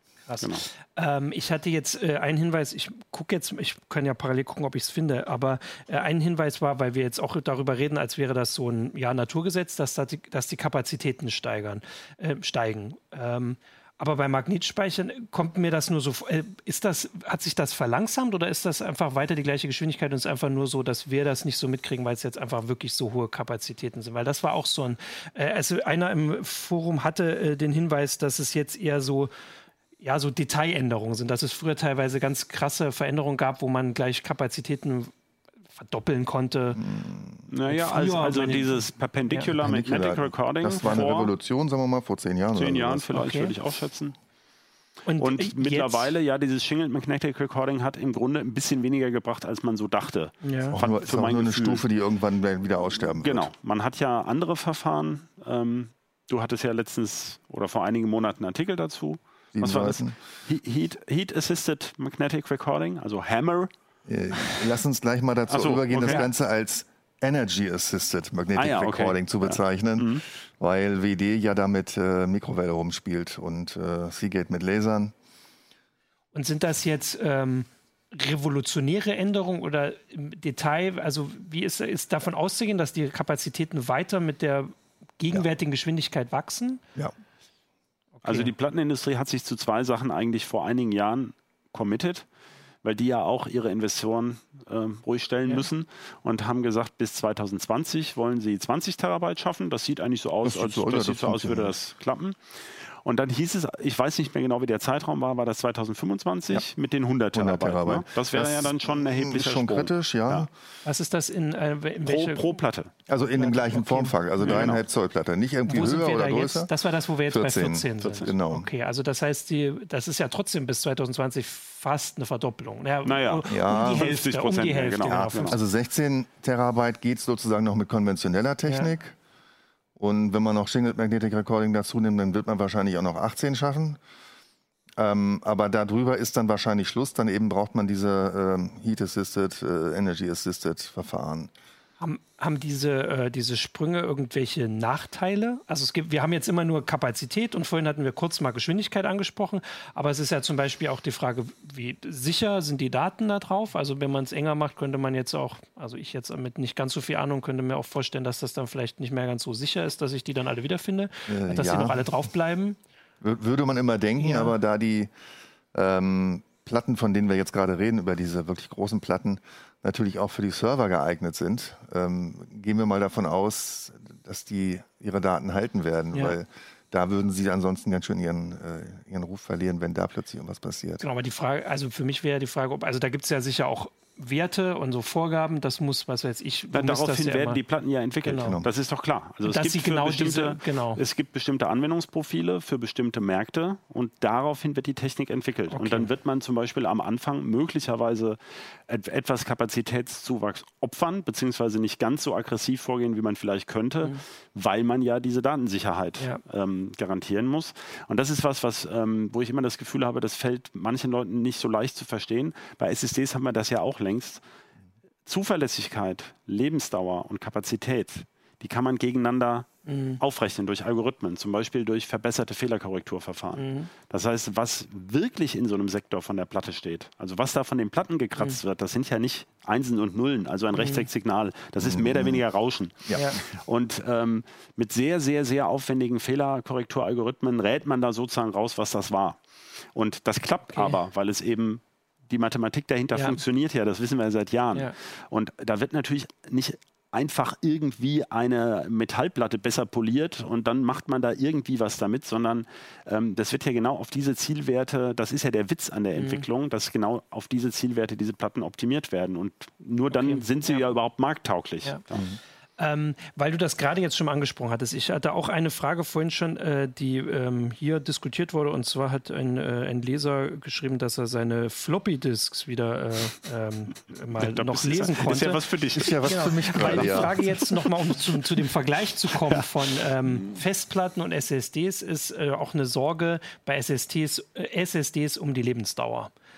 Krass. Genau. Ähm, ich hatte jetzt äh, einen Hinweis, ich gucke jetzt, ich kann ja parallel gucken, ob ich es finde, aber äh, ein Hinweis war, weil wir jetzt auch darüber reden, als wäre das so ein ja, Naturgesetz, dass, dass, die, dass die Kapazitäten steigern, äh, steigen. Ähm, Aber bei Magnetspeichern kommt mir das nur so, äh, ist das, hat sich das verlangsamt oder ist das einfach weiter die gleiche Geschwindigkeit und ist einfach nur so, dass wir das nicht so mitkriegen, weil es jetzt einfach wirklich so hohe Kapazitäten sind? Weil das war auch so ein, äh, also einer im Forum hatte äh, den Hinweis, dass es jetzt eher so, ja, so Detailänderungen sind, dass es früher teilweise ganz krasse Veränderungen gab, wo man gleich Kapazitäten verdoppeln konnte. Naja, also, also dieses Perpendicular ja. Magnetic Recording. Das war eine Revolution, sagen wir mal, vor zehn Jahren. Zehn Jahren vielleicht, okay. würde ich auch schätzen. Und, und mittlerweile, ja, dieses Shingled Magnetic Recording hat im Grunde ein bisschen weniger gebracht, als man so dachte. Ja. Auch nur, ist auch nur eine Stufe, die irgendwann wieder aussterben wird. Genau. Man hat ja andere Verfahren. Ähm, du hattest ja letztens oder vor einigen Monaten einen Artikel dazu. Was war das? Heat, Heat Assisted Magnetic Recording, also Hammer. Äh, lass uns gleich mal dazu so, übergehen, okay. das Ganze als Energy Assisted Magnetic ah, ja, Recording okay. zu bezeichnen, ja. mhm. weil WD ja damit äh, Mikrowelle rumspielt und äh, Seagate mit Lasern. Und sind das jetzt ähm, revolutionäre Änderungen oder im Detail, also wie ist, ist davon auszugehen, dass die Kapazitäten weiter mit der gegenwärtigen ja. Geschwindigkeit wachsen? Ja. Okay. Also die Plattenindustrie hat sich zu zwei Sachen eigentlich vor einigen Jahren committed weil die ja auch ihre Investoren äh, ruhig stellen ja. müssen und haben gesagt, bis 2020 wollen sie 20 Terabyte schaffen. Das sieht eigentlich so aus, das als, so, das sieht so aus, würde das klappen. Und dann hieß es, ich weiß nicht mehr genau, wie der Zeitraum war, war das 2025 ja. mit den 100 Terabyte. 100 Terabyte. Ne? Das wäre ja dann schon ein erheblicher Ist schon Sprung. kritisch, ja. ja. Was ist das in, äh, in pro, pro, Platte? Also in dem gleichen okay. Formfang, also dreieinhalb ja, genau. Zoll Platte. Nicht irgendwie wo höher oder größer. Jetzt? Das war das, wo wir jetzt 14, bei 14 sind. Genau. Okay, also das heißt, die, das ist ja trotzdem bis 2020 fast eine Verdopplung. Ja, naja, um, ja. Um die Hälfte. Um die Hälfte genau. genau. Also 16 Terabyte geht sozusagen noch mit konventioneller Technik. Und wenn man noch Shingled Magnetic Recording dazu nimmt, dann wird man wahrscheinlich auch noch 18 schaffen. Ähm, aber darüber ist dann wahrscheinlich Schluss. Dann eben braucht man diese ähm, Heat Assisted, äh, Energy Assisted Verfahren. Haben, haben diese, äh, diese Sprünge irgendwelche Nachteile? Also es gibt, wir haben jetzt immer nur Kapazität und vorhin hatten wir kurz mal Geschwindigkeit angesprochen, aber es ist ja zum Beispiel auch die Frage, wie sicher sind die Daten da drauf? Also wenn man es enger macht, könnte man jetzt auch, also ich jetzt mit nicht ganz so viel Ahnung, könnte mir auch vorstellen, dass das dann vielleicht nicht mehr ganz so sicher ist, dass ich die dann alle wiederfinde, äh, dass ja. sie noch alle draufbleiben. Würde man immer denken, ja. aber da die ähm, Platten, von denen wir jetzt gerade reden, über diese wirklich großen Platten, natürlich auch für die Server geeignet sind, ähm, gehen wir mal davon aus, dass die ihre Daten halten werden, ja. weil da würden sie ansonsten ganz schön ihren, äh, ihren Ruf verlieren, wenn da plötzlich irgendwas passiert. Genau, aber die Frage, also für mich wäre die Frage, ob, also da gibt es ja sicher auch Werte und so Vorgaben, das muss, was weiß ich. Dann daraufhin ja werden die Platten ja entwickelt. Genau. Das ist doch klar. Also es gibt, genau bestimmte, diese, genau. es gibt bestimmte Anwendungsprofile für bestimmte Märkte und daraufhin wird die Technik entwickelt. Okay. Und dann wird man zum Beispiel am Anfang möglicherweise etwas Kapazitätszuwachs opfern, beziehungsweise nicht ganz so aggressiv vorgehen, wie man vielleicht könnte, mhm. weil man ja diese Datensicherheit ja. ähm, garantieren muss. Und das ist was, was ähm, wo ich immer das Gefühl habe, das fällt manchen Leuten nicht so leicht zu verstehen. Bei SSDs haben wir das ja auch längst. Zuverlässigkeit, Lebensdauer und Kapazität, die kann man gegeneinander mhm. aufrechnen durch Algorithmen, zum Beispiel durch verbesserte Fehlerkorrekturverfahren. Mhm. Das heißt, was wirklich in so einem Sektor von der Platte steht, also was da von den Platten gekratzt mhm. wird, das sind ja nicht Einsen und Nullen, also ein mhm. Rechtshexsignal. Das ist mehr oder mhm. weniger Rauschen. Ja. Ja. Und ähm, mit sehr, sehr, sehr aufwendigen Fehlerkorrekturalgorithmen rät man da sozusagen raus, was das war. Und das klappt okay. aber, weil es eben die Mathematik dahinter ja. funktioniert ja, das wissen wir seit Jahren. Ja. Und da wird natürlich nicht einfach irgendwie eine Metallplatte besser poliert und dann macht man da irgendwie was damit, sondern ähm, das wird ja genau auf diese Zielwerte, das ist ja der Witz an der mhm. Entwicklung, dass genau auf diese Zielwerte diese Platten optimiert werden und nur dann okay. sind sie ja. ja überhaupt markttauglich. Ja. Mhm. Ähm, weil du das gerade jetzt schon angesprochen hattest. Ich hatte auch eine Frage vorhin schon, äh, die ähm, hier diskutiert wurde. Und zwar hat ein, äh, ein Leser geschrieben, dass er seine Floppy-Disks wieder äh, ähm, mal da noch lesen konnte. Ist ja was für dich. Ist ja was genau. für mich gerade. Die Frage jetzt nochmal, um zu, zu, dem Vergleich zu kommen ja. von ähm, Festplatten und SSDs, ist äh, auch eine Sorge bei SSDs, äh, SSDs um die Lebensdauer.